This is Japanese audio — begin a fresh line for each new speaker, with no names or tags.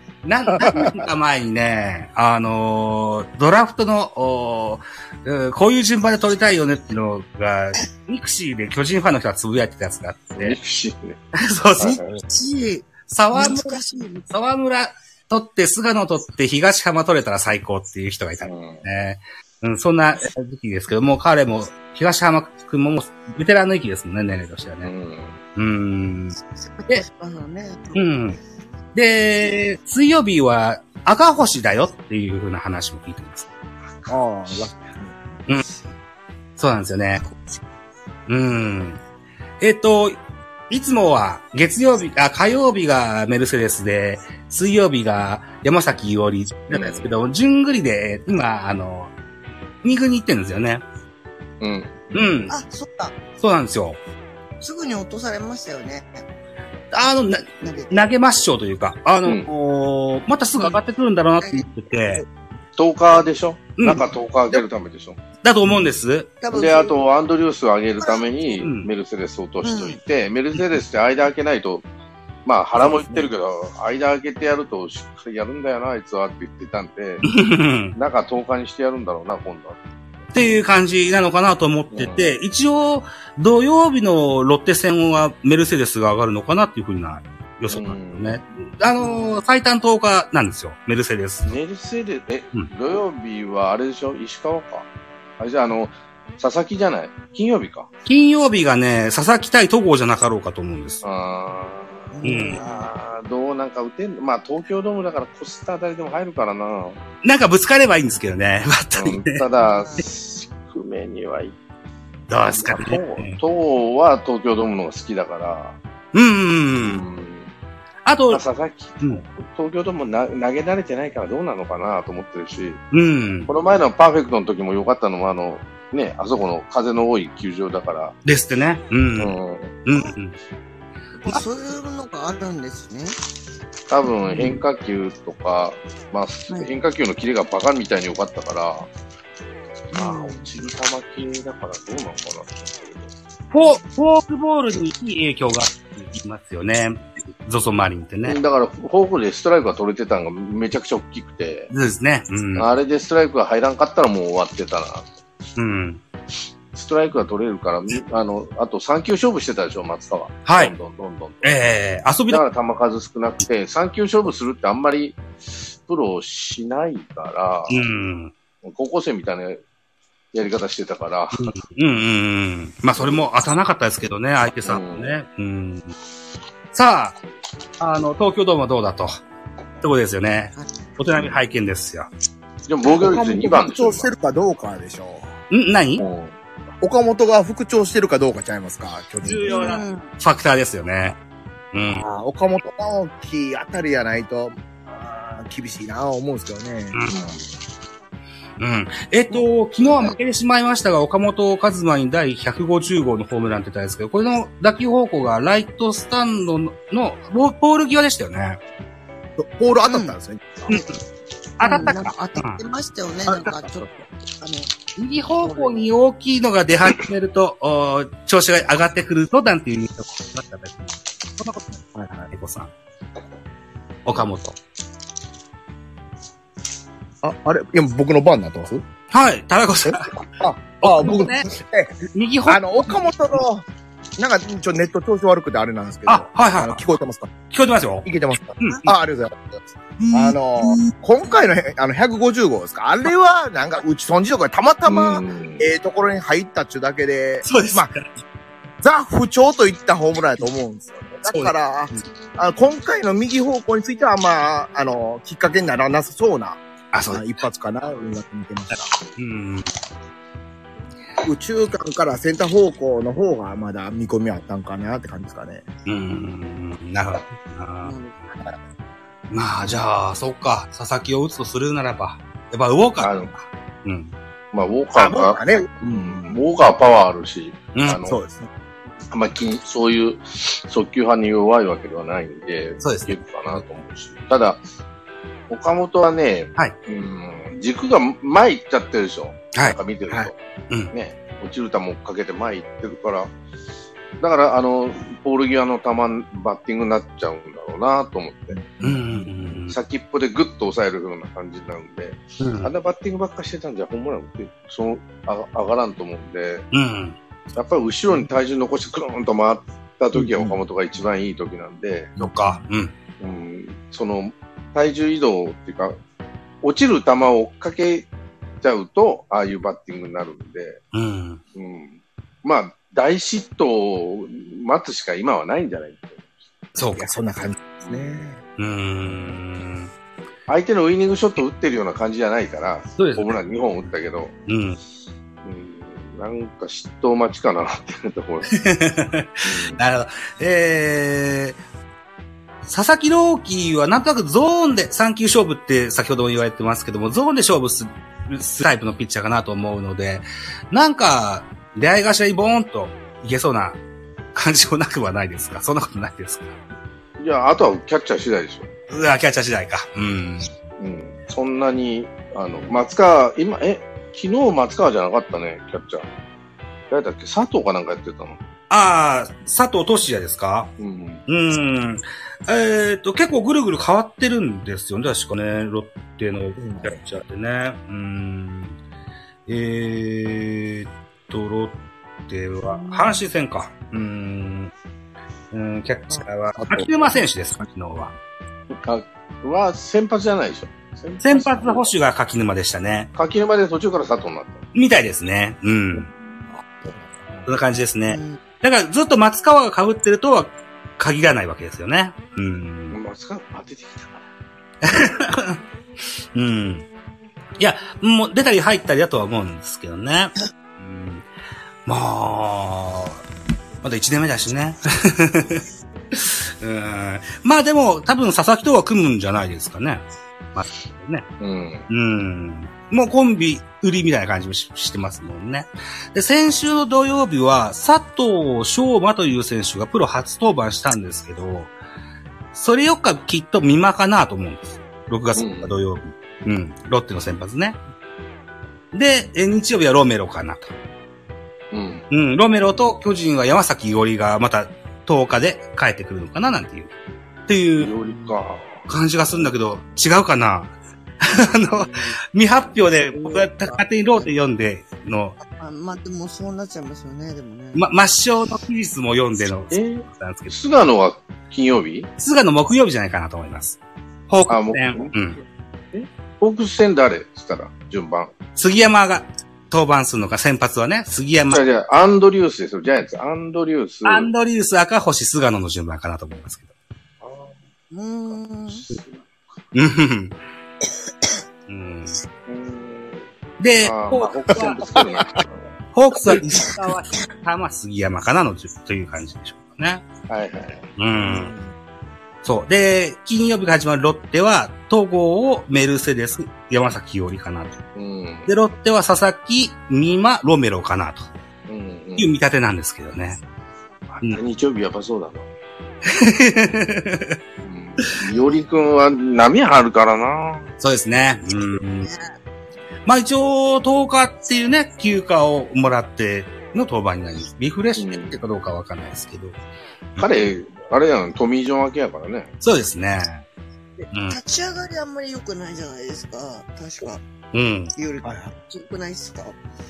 な、何年か前にね、あのードラフトの、おーうんこういう順番で取りたいよねっていうのが、ミクシーで巨人ファンの人がつぶやいてたやつがあっ
ミ
て、
クシーね。
そうそう。
し、
沢
難
村、
しい。
沢村取って、菅野取って、東浜取れたら最高っていう人がいたんで
うん
すね。うん、そんな時期ですけども、彼も、東浜くんももうベテランの域ですもんね、年齢としては
う
ね。
ん。
うん。
で、あのね、
うん。で、水曜日は赤星だよっていう風な話も聞いてます。
ああ、らしいです
そうなんですよね。うん。えっ、と、いつもは月曜日、あ、火曜日がメルセデスで、水曜日が山崎伊織なんですけど、じゅんぐりで、今、あの、二軍に行ってるんですよね。
うん。
うん。
あ、そっか。
そうなんですよ。
すぐに落とされましたよね。
あの、な
投げて
投げ抹消というか、あの、
うん
こうまたすぐ上がってくるんだろうなって言ってて、
10日でしょ、
うん
中10日上げるためでしょ
だと思うんです。
多分
で、あと、アンドリュースを上げるために、
うん
メルセデスを落としといて、メルセデスって間開けないと、まあ、腹も言ってるけど、間開けてやると、しっかりやるんだよな、あいつはって言ってたんで、中10日にしてやるんだろうな、今度は。
っていう感じなのかなと思ってて、一応、土曜日のロッテ戦はメルセデスが上がるのかなっていうふうな予測なんですよね。あのー、最短10日なんですよ、メルセデス。
メルセデス、え、
うん
土曜日はあれでしょ石川か。あ、じゃあ、あの、佐々木じゃない金曜日か。
金曜日がね、佐々木対戸郷じゃなかろうかと思うんです。
あー
うん
あーどうなんか打てんのまあ、東京ドームだからコスターあたりでも入るからな。
なんかぶつかればいいんですけどね、 バッター
う
に
ん
ね。
ただ、低めにはいっ
どうですか
東
ね。
東は東京ドームの方が好きだから、
うんうんうん。あ
まあ
と、
佐々木、
うん
東京ドームな投げ慣れてないからどうなのかなと思ってるし、
うん
こ。の前のパーフェクトの時も良かったのは、あの、ね、あそこの風の多い球場だから、
ですってね。うん。うん。
うん
うん。
そういうのがあるんですね。
多分変化球とか、まあ、
はい
変化球のキレがバカみたいに良かったから、ま
う
あ、
ん
落ちる球系だからどうなのかなと
フォーフォークボールにいい影響がいますよね。ゾゾマリンって
思って
ね。
だから、フォークでストライクが取れてたのがめちゃくちゃ大きくて、
そうですね。うん。
あれでストライクが入らんかったらもう終わってたな。
うん。
ストライクが取れるから、みあの、あと3球勝負してたでしょ、松川。
はい
どんどんどんどんと。
ええ遊び
だ
だ。
から球数少なくて、3球勝負するってあんまりプロしないか
う
ら、
ん。
高校生みたいなやり方してたから、
うんうんうん。まあ、それも当たらなかったですけどね、相手さんもね。うん。さあ、あの、東京ドームはどうだと。ってことですよね。お手並み拝見ですよ。
でも防御率2番
復
でしょ
調してるかどうかでしょ
ん何
今
フ
うん
う。岡本が復調してるかどうかちゃいますか、巨人。
重要な
うん
ァクターですよね。うん。
あー岡本直樹あたりやないと、あー厳しいなぁ思うんですけどね。
うん。えっと、昨日は負けてしまいましたが、岡本和真に第150号のホームランって言ったんですけど、これの打球方向がライトスタンドの、ボポール際でしたよね。
ポール当たったんですね。
当たった
な
か。
んか当たってましたよね。
うん
なんかちょっと、あの、
右方向に大きいのが出始めると、おー調子が上がってくると、なんていう意味だったんだけど、そんなことない。はいはい、エコさん。岡本。
あ、あれ今僕の番になってます
はい、田中さん。
あ、
僕
僕
ね
ね。
右方向。
あの、岡本の、なんか、ちょっとネット調子悪くてあれなんですけど、
あ
あ、
はいはい
の、
はい。
聞こえてますか
聞こえてますよ。
いけてますか
うん。
あ、ありがとうございます。あの、今回のへ、あの、150号ですかあれは、なんか、打ち損じとか、たまたま、
うん
ええところに入ったっちゅうだけで、
そうです。
まあ、ザ不調といったホームランやと思うんですよね。だから、あ今回の右方向については、まあ、あの、きっかけにならなさそうな、
あ、そう
あ
で
一発かな、うん、見てました。
す。うん。
宇宙間からセンター方向の方が、まだ見込みあったんかなって感じですかね。
うん。なるほど。あー
うん
まあ、じゃあ、そっか。佐々木を打つとするならば、やっぱ、ウォーカ
あ
ー。
の、
うん。
まあ、ウォー
あ、
カー
僕は
が、
ね、
うんウォーカーパワーあるし、
う
あ
ん。
の、
そうですね。
あんまり気そういう速球派に弱いわけではないんで、
そうですね
いけるかなと思うし。ただ、岡本はね、
はい
うん軸が前行っちゃってるでしょ。
は
ないん。か見てると。
はいうん
ね、落ちる球追っかけて前行ってるから、だから、あの、ポール際の球、バッティングになっちゃうんだろうなと思って、
うんうん
先っぽでグッと抑えるような感じになるんで、
うん。う
あん
ん。
なバッティングばっかしてたんじゃ、ホームラン打って、その、あ上がらんと思うんで、
うん。
やっぱり後ろに体重残してくるんと回った時は
うん
岡本が一番いい時なんで、
そっか。うん。
うん、その体重移動っていうか、落ちる球を追っかけちゃうと、ああいうバッティングになるんで、
うん。
うん、まあ、大失投を待つしか今はないんじゃない
そう
い
か
や、。そんな感じですね。
うーん。
相手のウイニングショット打ってるような感じじゃないから、
そうです
ホームラン2本打ったけど、
うん。
うん、なんか嫉妬待ちかなっていうところ。
なるほど。えー、佐々木朗希はなんとなくゾーンで3球勝負って先ほども言われてますけども、ゾーンで勝負すするタイプのピッチャーかなと思うので、なんか、出会い頭にボーンといけそうな感じもなくはないですかそんなことないですか
いや、あとはキャッチャー次第でしょ。
うわ、キャッチャー次第か。うん。
うん。そんなに、あの、松川、今、え、昨日松川じゃなかったね、キャッチャー。誰だっけ佐藤かなんかやってたの。
ああ、佐藤俊也ですか
うん。
うん。えっ、と、結構ぐるぐる変わってるんですよね。確かね、ロッテのキャッチャーってね。うん。えーっと、ロッテは、阪神戦か。うん。うん、キャッチャーは、
佐藤
秋沼選手ですか、昨日は。
かは、先発じゃないでしょ。
先発の捕手が柿沼でしたね。
柿沼で途中から佐藤になった。
みたいですね。うん。そんな感じですね。だからずっと松川が被ってるとは限らないわけですよね。うん。
松川当ててきたから。
うん。いや、もう出たり入ったりだとは思うんですけどね。うん、まあ、まだ1年目だしね。 うん、まあでも、多分佐々木とは組むんじゃないですかね。まあ、ね。
うん。
うん。もうコンビ売りみたいな感じもししてますもんね。で、先週の土曜日は、佐藤翔馬という選手がプロ初登板したんですけど、それよっかきっと見間かなと思うんです。6月の土曜日。うん、ロッテの先発ね。で、え日曜日はロメロかなと。
うん。
うん、ロメロと巨人は山崎伊織がまた10日で帰ってくるのかななんていう。っていう
よりか。
感じがするんだけど、違うかな あの、未発表で僕は勝手にローテ読んでの、
あまあ、でもそうなっちゃいますよね、でもね。
ま、抹消の期日も読んでの、
えー
なんですけど、
菅野は金曜日
菅野木曜日じゃないかなと思います。報告
あ、もう。
戦。うん。
ホークス戦誰っつったら、順番。
杉山が登板するのか、先発はね、杉山
じゃあ、じゃあ、アンドリュースですよ。ジャイアンツ、アンドリュース。
アンドリュース、赤星、菅野の順番かなと思いますけど。
うー
う
ん。
ん。うん
うん
で、
あーまあ、ホークス戦ですけ どな。は
ホークスは石川、浜、杉山かなの順という感じでしょうかね。
いはい。
うん。そう。で、金曜日が始まるロッテは、東郷をメルセデス、山崎伊織かなと。
うん。
で、ロッテは佐々木、美馬、ロメロかなと
うんうん
いう見立てなんですけどね。
ま
う
た日曜日やっぱそうだな。うんいおりくんは波あるからな。
そうですね。うん。まあ一応、10日っていうね、休暇をもらっての登板になります。リフレッシュってかどうかわかんないですけど。
彼、あれやん、トミー・ジョン明けやからね。
そうですね。うん
立ち上がりあんまり良くないじゃないですか。確か。
うん。
より
はいは
良くないですか